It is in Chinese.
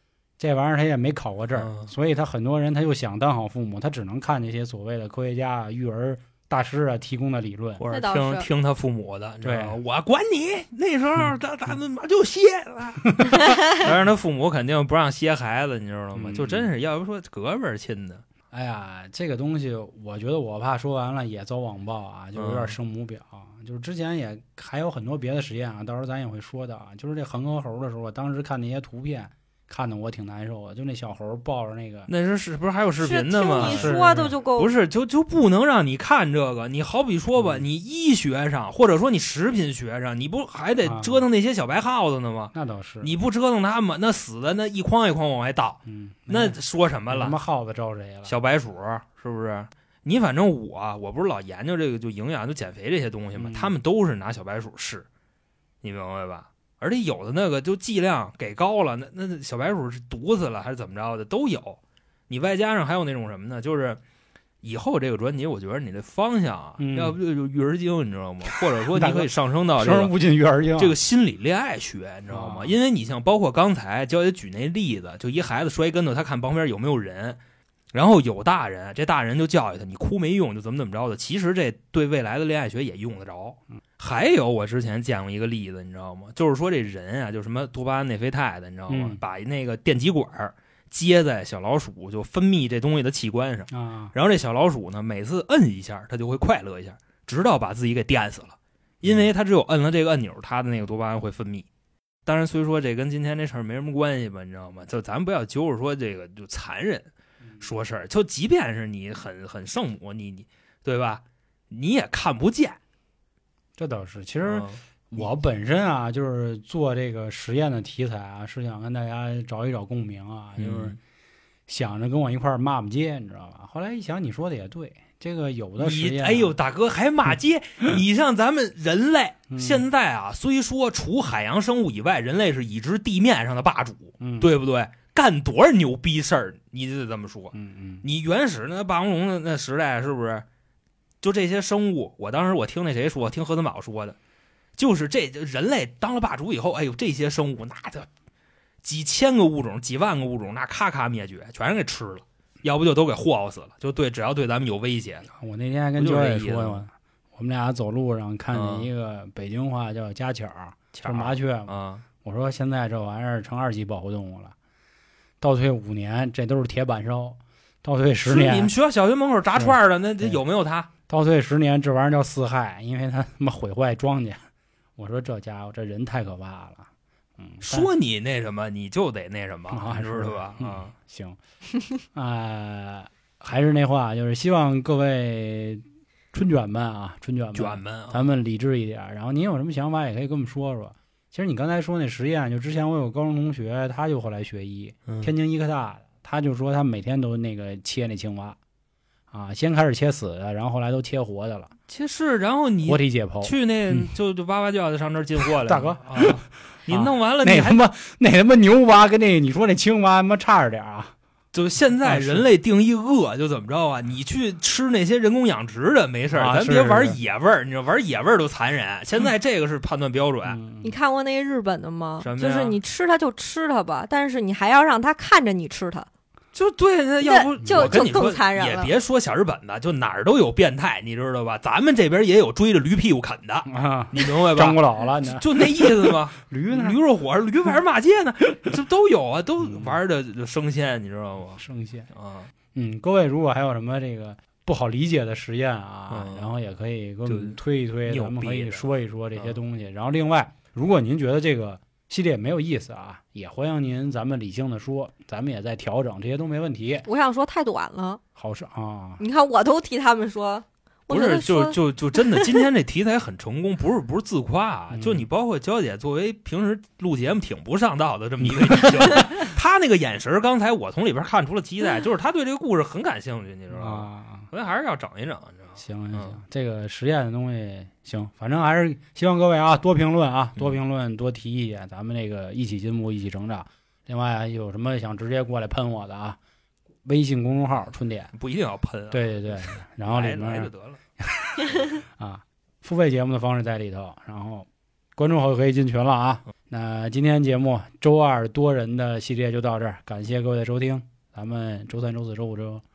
这玩意儿他也没考过证儿，嗯所以他很多人他又想当好父母，他只能看那些所谓的科学家啊、育儿大师啊提供的理论。或者这倒听是听他父母的，你知道对吗？我管你，那时候咱咱们妈就歇 了。嗯 当然，他父母肯定不让歇孩子，你知道吗？嗯就真是要不说隔辈儿亲的，哎呀，这个东西，我觉得我怕说完了也遭网暴啊，就嗯有点圣母婊。啊就是之前也还有很多别的实验啊，到时候咱也会说的啊。就是这横膈猴的时候，我当时看那些图片，看的我挺难受的。就那小猴抱着那个，那时候是不是还有视是频的吗听你？是说是的是就够。不是，就就不能让你看这个。你好比说吧，嗯你医学上，或者说你食品学上，你不还得啊折腾那些小白耗子呢吗？那倒是，你不折腾他们，那死的那一筐一筐往外倒，嗯，那怎说什么么了他？妈耗子招谁了？小白鼠是不是？你反正我我不是老研究这个就营养就减肥这些东西嘛，嗯他们都是拿小白鼠试，你明白吧？而且有的那个就剂量给高了，那那那小白鼠是毒死了还是怎么着的都有。你外加上还有那种什么呢？就是以后这个专辑，我觉得你这方向啊，嗯要不就就育儿经，你知道吗？或者说大你哥可以上升到这生人个勿近，育儿精。这个心理恋爱学，你知道吗？啊因为你像包括刚才娇姐举那例子，就一孩子摔跟头，他看旁边有没有人，然后有大人，这大人就教育他，你哭没用，就怎么怎么着的。其实这对未来的恋爱学也用得着。嗯还有我之前见过一个例子，你知道吗？就是说这人啊，就什么多巴胺内啡肽的，你知道吗？嗯把那个电极管儿接在小老鼠就分泌这东西的器官上，啊，然后这小老鼠呢，每次摁一下，它就会快乐一下，直到把自己给电死了。因嗯为它只有摁了这个按钮，它的那个多巴胺会分泌。当然，虽说这跟今天这事儿没什么关系吧，你知道吗？就咱不要揪着说这个就残忍嗯说事儿，就即便是你很很圣母，你你对吧？你也看不见。这倒是。其其实我本身啊，就是做这个实验的题材啊，是想跟大家找一找共鸣啊，就是。嗯想着跟我一块儿骂骂街，你知道吧？后来一想，你说的也对，这个有的实你验，啊哎呦，，大哥还骂街！你像咱们人类嗯现在啊，虽说除海洋生物以外，人类是已知地面上的霸主，嗯，，对不对？干多少牛逼事儿，你就得这么说。嗯嗯，你原始那霸王龙的那时代，是不是？就这些生物，我当时我听那谁说，听何森堡说的，就是这这人类当了霸主以后，哎呦，这些生物那这几千个物种、几万个物种，那咔咔灭绝，全给吃了，要不就都给霍霍死了，就对，只要对咱们有威胁的，我那天还跟不就焦是姐这意思说吗呢，我们俩走路上看嗯见一个北京话叫家巧儿，就是麻雀雀嘛。啊，我说现在这玩意儿成二级保护动物了，倒退五年这都是铁板烧，倒退十是你们年，学校小学门口炸是串儿的，那那对哎有没有它？倒退十年这玩意儿叫四害，因为它 他妈毁坏庄稼。我说这家伙这人太可怕了，嗯，但说你那什么，你就得那什么，啊你知是道吧吧？啊，行，啊、还是那话，就是希望各位春卷们啊，春卷们，卷们啊，咱们理智一点儿。然后您有什么想法，也可以跟我们说说。其实你刚才说那实验，就之前我有高中同学，他就后来学医，嗯天津医科大的，他就说他每天都那个切那青蛙，啊，先开始切死的，然后后来都切活的了，其实，然后你活体解剖。去那嗯就就哇哇叫的上这儿进货来了，大哥啊，你弄完了那你他还妈那他妈牛蛙跟那你说那青蛙他妈差着点儿啊！就现在啊是人类定义恶就怎么着啊？你去吃那些人工养殖的没事儿，啊咱是别是玩是野味儿，你知道玩野味儿都残忍。现在这个是判断标准，嗯你看过那日本的吗什么？呀就是你吃它就吃它吧，但是你还要让它看着你吃它。就对，那要不那就我跟你就说更残忍也了别说小日本吧，就哪儿都有变态，你知道吧？咱们这边也有追着驴屁股啃的，啊，你明白张果吧？老了，你看就那意思吧。 驴呢？嗯驴肉火烧、驴牌骂街呢，这都有啊，都玩的生鲜，你知道吗？生鲜。啊，嗯，各位如果还有什么这个不好理解的实验啊，嗯然后也可以给我就们推一推，牛咱们可逼以的嗯说一说这些东西。然后另外，如果您觉得这个系列没有意思啊，也欢迎您咱们理性的说，咱们也在调整，这些都没问题。我想说太短了，好事 啊，你看我都替他们说，我不觉是，得就说就就真的，今天这题材很成 功，不是不是自夸啊，嗯就你包括娇姐作为平时录节目挺不上道的这么一个女 性，她那个眼神儿，刚才我从里边看出了 期待，就是她对这个故事很感兴趣，你知道吗？啊，我觉得还是要整一整，你知道吗？行行行嗯，这个实验的东西行，反正还是希望各位啊多评论啊，嗯多评论，多提意见，咱们这个一起进步，一起成长。另外啊有什么想直接过来喷我的啊，微信公众号“春点不一定要喷、啊”，，对对 对，然后来里来就面得了。啊付费节目的方式在里头，然后关注后可以进群了啊。嗯那今天节目周二多人的系列就到这儿，感谢各位的收听，咱们周三、周四周五、周